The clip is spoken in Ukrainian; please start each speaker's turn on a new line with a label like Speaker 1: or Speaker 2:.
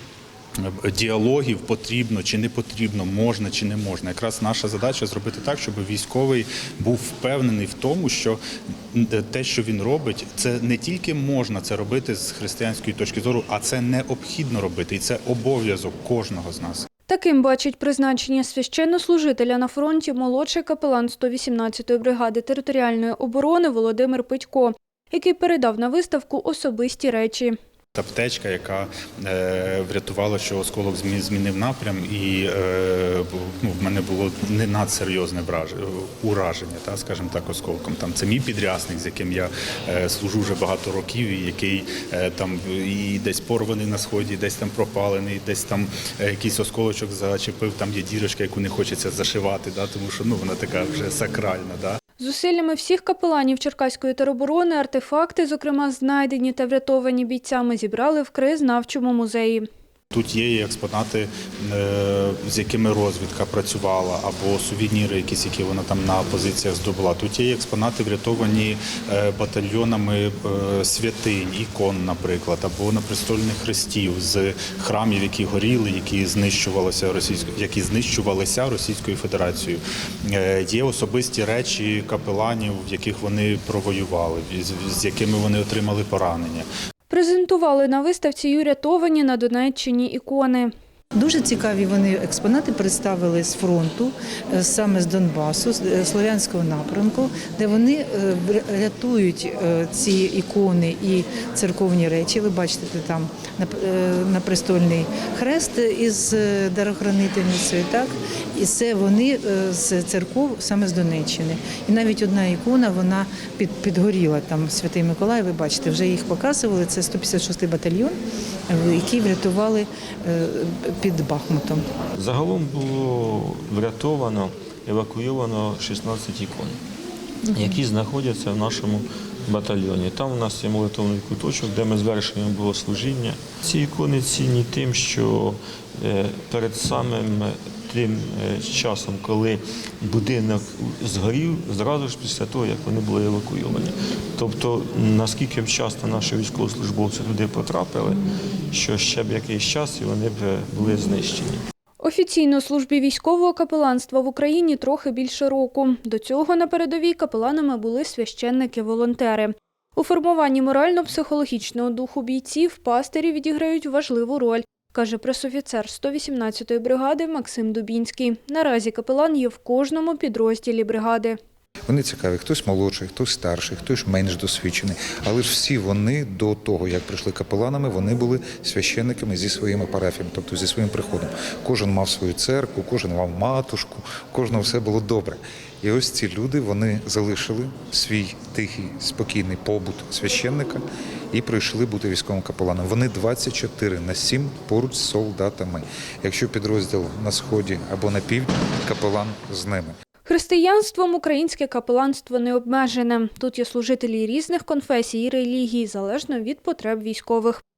Speaker 1: Е, Діалогів потрібно чи не потрібно, можна чи не можна. Якраз наша задача зробити так, щоб військовий був впевнений в тому, що те, що він робить, це не тільки можна це робити з християнської точки зору, а це необхідно робити, і це обов'язок кожного з нас.
Speaker 2: Таким бачить призначення священнослужителя на фронті молодший капелан 118-ї бригади територіальної оборони Володимир Петько, який передав на виставку особисті речі.
Speaker 1: Аптечка, яка е, врятувала, що осколок змі- змінив напрям, і е, ну, в мене було не надсерйозне ураження, та, скажімо так, осколком. Там це мій підрясник, з яким я е, служу вже багато років, і який там і десь порваний на сході, десь там пропалений, десь там якийсь осколочок зачепив, там є дірочка, яку не хочеться зашивати, да, тому що ну, вона така вже сакральна. Да.
Speaker 2: Зусиллями всіх капеланів Черкаської тероборони артефакти, зокрема знайдені та врятовані бійцями, зібрали в краєзнавчому музеї.
Speaker 1: Тут є і експонати, е, з якими розвідка працювала, або сувеніри, якісь, які вона там на позиціях здобула. Тут є і експонати, врятовані е, батальйонами е, святинь, ікон, наприклад, або напрестольних хрестів з храмів, які горіли, які знищувалися російською, які знищувалися Російською Федерацією. Є особисті речі капеланів, в яких вони провоювали, з якими вони отримали поранення.
Speaker 2: Презентували на виставці й урятовані на Донеччині ікони.
Speaker 3: Дуже цікаві вони експонати представили з фронту, е, саме з Донбасу, з е, Слов'янського напрямку, де вони е, рятують ці ікони і церковні речі. Ви бачите там е, напрестольний хрест із дарохранительницею, так і це вони з церков саме з Донеччини. І навіть одна ікона вона під, підгоріла там Святий Миколай. Ви бачите, вже їх показували. Це 156-й батальйон, який врятували під Бахмутом.
Speaker 4: Загалом було врятовано, евакуйовано 16 ікон, які знаходяться в нашому батальйоні. Там у нас є молитовний куточок, де ми звершуємо богослужіння. Ці ікони цінні тим, що е, перед самим тим е, часом, коли будинок згорів, зразу ж після того, як вони були евакуйовані. Тобто, наскільки б часто наші військовослужбовці туди потрапили, що ще б якийсь час і вони б е, були знищені.
Speaker 2: Офіційно службі військового капеланства в Україні трохи більше року. До цього на передовій капеланами були священники-волонтери. У формуванні морально-психологічного духу бійців пастирі відіграють важливу роль, каже пресофіцер 118-ї бригади Максим Дубінський. Наразі капелан є в кожному підрозділі бригади.
Speaker 5: Вони цікаві, хтось молодший, хтось старший, хтось менш досвідчений. Але ж всі вони до того, як прийшли капеланами, вони були священниками зі своїми парафіями, тобто зі своїм приходом. Кожен мав свою церкву, кожен мав матушку, кожного все було добре. І ось ці люди вони залишили свій тихий, спокійний побут священника і прийшли бути військовим капеланом. Вони 24 на 7 поруч з солдатами. Якщо підрозділ на сході або на півдні, капелан з ними.
Speaker 2: Християнством українське капеланство не обмежене. Тут є служителі різних конфесій і релігій, залежно від потреб військових.